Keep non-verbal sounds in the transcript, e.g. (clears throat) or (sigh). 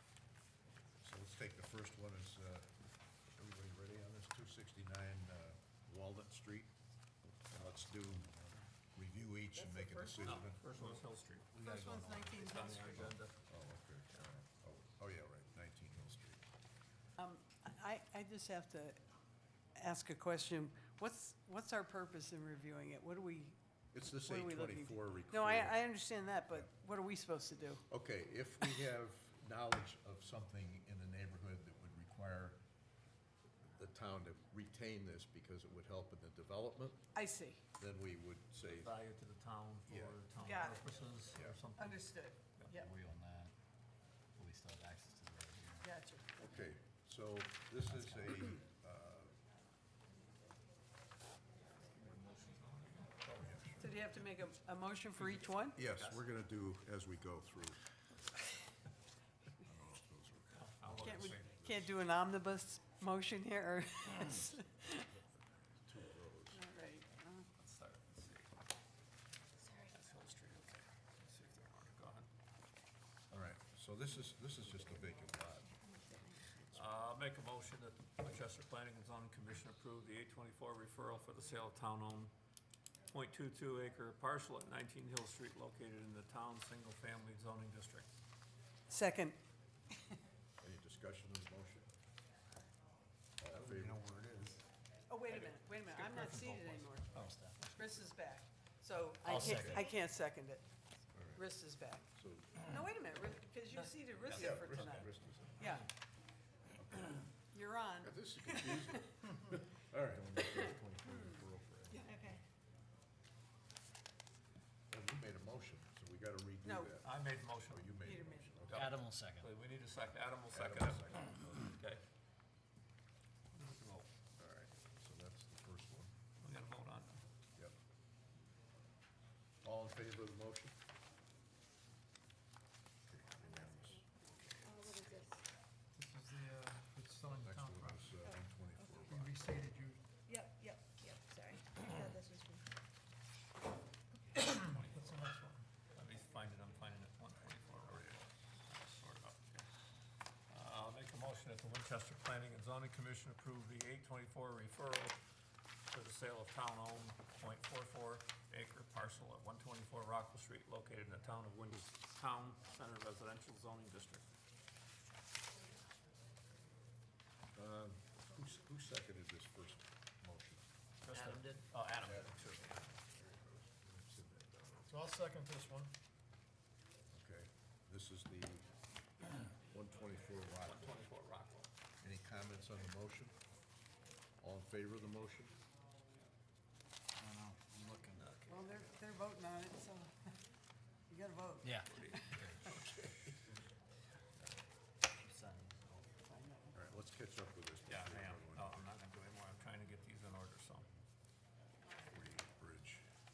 is, uh, everybody ready on this, 269 uh, Walnut Street? And Let's do, review each and make a decision. Oh, First one's Hill Street. First one's 19 Hill Street. okay, all right. Oh, oh, yeah, right, 19 Hill Street. I, I just have to ask a question. What's, what's our purpose in reviewing it? What are we, It's this what are we looking? 824 request. No, I, I understand that, but what are we supposed to do? Okay, if we have knowledge of something in the neighborhood that would require the town to retain this because it would help in the development, I see, then we would say, Value to the town Yeah. for town Got it. purposes Yeah. or something. understood. Yep, We own that, but we still have access to the road here. gotcha. okay, so this is a, uh, So do you have to make a, a motion for each one? yes, we're gonna do as we go through. I don't know if those are- Can't, we, can't do an omnibus motion here, or? Two rows. All right, uh, Let's start, let's see. That's Hill Street, okay. Let's see if they're marked, go ahead. All right, so this is, this is just a vacant lot. Uh, I'll make a motion that the Winchester Planning and Zoning Commission approve the eight twenty-four referral for the sale of town-owned 0.22 acre parcel at nineteen Hill Street located in the town single-family zoning district. Second, Any discussion of the motion? All in You favor? know where it is. oh, wait a minute, wait a minute, I'm not seated anymore. Oh, stuff. Chris is back, so I second. can't, I can't second it. Chris is back. So, No, wait a minute, because you seated yeah, Rissa for Rist- tonight. Rist (laughs) is in. Yeah. You're on. Yeah, This is confusing. (laughs) All right. Yeah, Okay. Well, you made a motion, so we gotta redo No. that. I made the motion. Oh, you made Peter a made motion. Yeah. Adam will second. Wait, We need a second, Adam will Adam second will it. second. Okay. All right, so that's the first one. We gotta vote on it. Yep. All in favor of the motion? Okay, unanimous. Uh, What is this? This is the, uh, it's still in the Next town one property. is uh, one twenty-four You Rock. restated you, Yep, yep, yep, sorry. Yeah, this was me. what's the next one? Let me find it, I'm finding it, one twenty-four, already. Sort it out, okay. Uh, I'll make a motion that the Winchester Planning and Zoning Commission approve the eight twenty-four referral for the sale of town-owned 0.44 acre parcel at one twenty-four Rockville Street located in the town of Winchester, Town Center Residential Zoning District. Who, s- who seconded this first motion? Adam did? Oh, Adam, Adam seconded it. There it goes. It's in there now. So I'll second this one. Okay, this is the (clears throat) one twenty-four Rock. one twenty-four Rockville. Any comments on the motion? All in favor of the motion? I don't know, I'm looking. Well, they're, they're voting on it, so (laughs) you gotta vote. Yeah. (laughs) All right, let's catch up with this. Yeah, before I am, everyone- no, I'm not gonna do any more, I'm trying to get these in order, so. Forty Bridge,